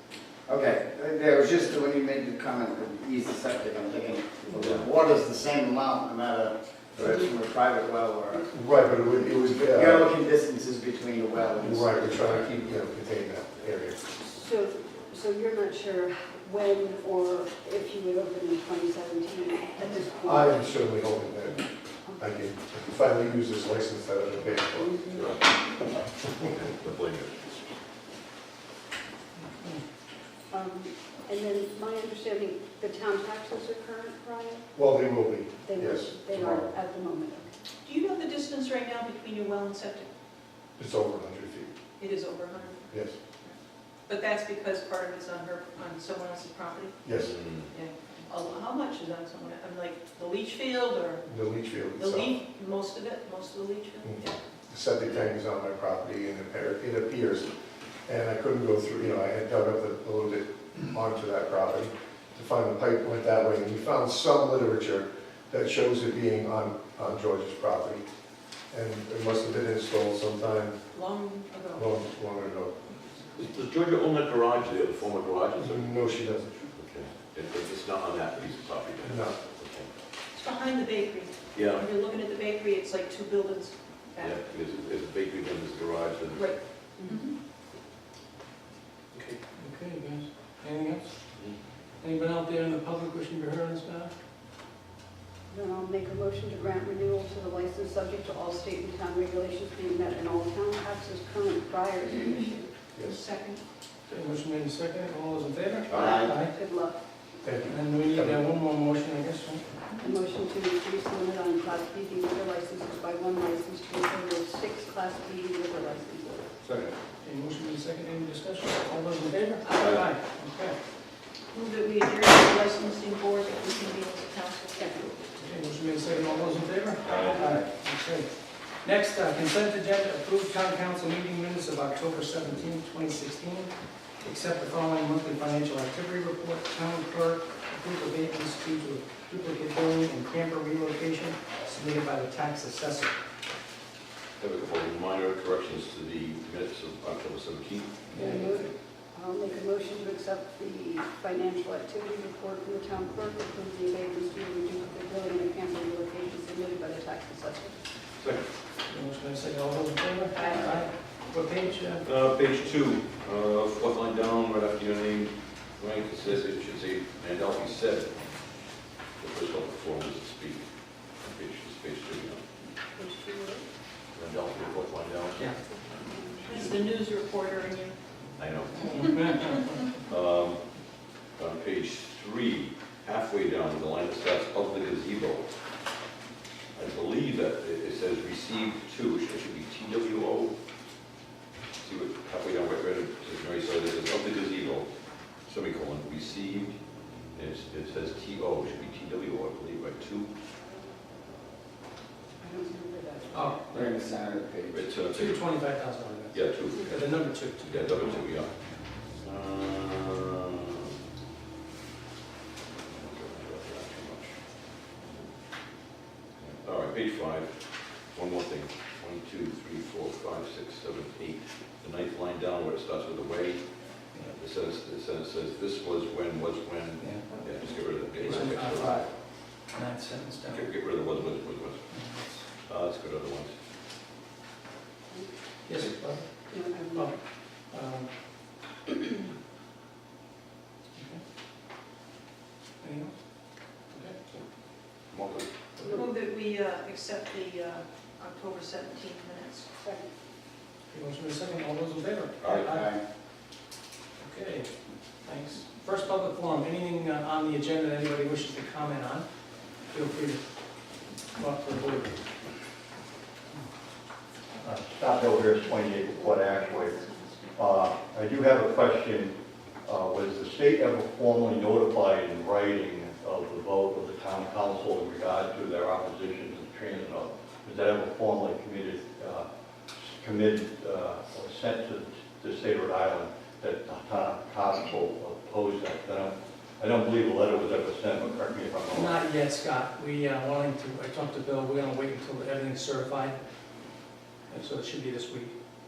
Okay, there was just, when you made the comment, of easy septic, I'm thinking, the water's the same amount, no matter if it's from a private well or, Right, but it was, it was, you're uh, looking distances between the well and. right, we're trying to keep, you know, contain that area. So, so you're not sure when or if you would open in 2017 at this point? I am certainly hoping that I can finally use this license that I've been paying for. Um, And then my understanding, the town taxes are current, Brian? Well, they will be, They- yes, They are tomorrow. at the moment. Do you know the distance right now between your well and septic? It's over 100 feet, It is over 100. yes, But that's because part of it's on her, on someone else's property? yes. Oh, How much is on someone, I'm like, the leach field or The leach field the leach, itself, most of it, most of the leach field? Mhm. the septic tank is on my property and it appear- it appears, and I couldn't go through, you know, I had dug up a little bit onto that property to find the pipe went that way, and we found some literature that shows it being on, on George's property. And it must have been installed sometime Long ago. Long, long ago. Does Georgia own that garage there, the former garage? is there? No, she doesn't. Okay. It- It's not on that piece of property then? No. Okay. It's behind the bakery. Yeah, When you're looking at the bakery, it's like two buildings back. yeah, there's, a- there's a bakery, then there's a garage, then. Right. Mm-hmm. Okay. Okay, guys, anything else? Anyone out there in the public wishing to be heard on this matter? Then I'll make a motion to grant renewal to the license subject to all state and town regulations being met and all town taxes current prior to issue. Yes, Second, Okay, Motion made in second, all those in favor? Aye. Good luck. thank you. And then we need uh, one more motion, I guess, right? A motion to increase the limit on Class B liquor licenses by one license to a total of six Class B liquor licenses. Second. Okay, motion made in second, any discussion? All those in favor? Aye. Okay, move that we adjourn the licensing board that we can be able to counsel. Second. okay, motion made in second, all those in favor? Aye. Okay. Next, uh, consent agenda, approved town council meeting minutes of October 17, 2016. Accept the following monthly financial activity report, town clerk, approve abatements due to duplicate billing and camper relocation submitted by the tax assessor. Have a couple of minor corrections to the minutes of October 17th. I'll move- I'll make a motion to accept the financial activity report from the town clerk, approve the abatements due to duplicate billing and cancel relocation submitted by the tax assessor. Second. Motion made second, all those in favor? Aye. What page? uh, Uh, page two, uh, fourth line down, right after your name, Frank, it says, it should say, and I'll be said. The first one before was to speak. Page, it's page two, you know. Which two were? And I'll be fourth line down. Yeah. This is the news reporter in you. I know. Okay, Um, On page three, halfway down, the line that starts of the gazebo. I believe that it it says received to, it should be TWO. See what, halfway down, right, right, it says, Mary Sawyer, it says of the gazebo, semicolon, received, and it's- it says TO, it should be TWO, I believe, right, two, I don't remember that. Oh, Right in the center of the page. right, uh, two two, twenty-five thousand yeah, two. dollars. The number two. Yeah, double two, yeah. Um, All right, page five, one more thing, one, two, three, four, five, six, seven, eight, the ninth line down where it starts with the way, Uh, it says, it says, says, this was when, was when, Yeah. yeah, just get rid of the. Page one five five. Ninth sentence down. Get, get rid of the was, was, was, was, uh, let's go to other ones. Yes, Bob? No, I don't Bob? know. um, okay. Anything else? Okay. Come on, Move that we uh, accept the uh, October 17th minutes. Second. Okay, Motion in second, all those in favor? Aye. Okay, thanks. First public forum, anything uh, on the agenda that anybody wishes to comment on, feel free to come up to the board. Uh, Scott Hill here, 28 Quad Ashway. Uh, I do have a question. Uh, Was the state ever formally notified in writing of the vote of the town council in regard to their opposition to the transit hub? Was that ever formally committed, uh, committed, uh, or sent to the state of Rhode Island that the town council opposed that? I don't- I don't believe a letter was ever sent, but correct me if I'm wrong. Oh, Not yet, Scott, we uh, wanting to, I talked to Bill, we're gonna wait until everything's certified, and so it should be this week.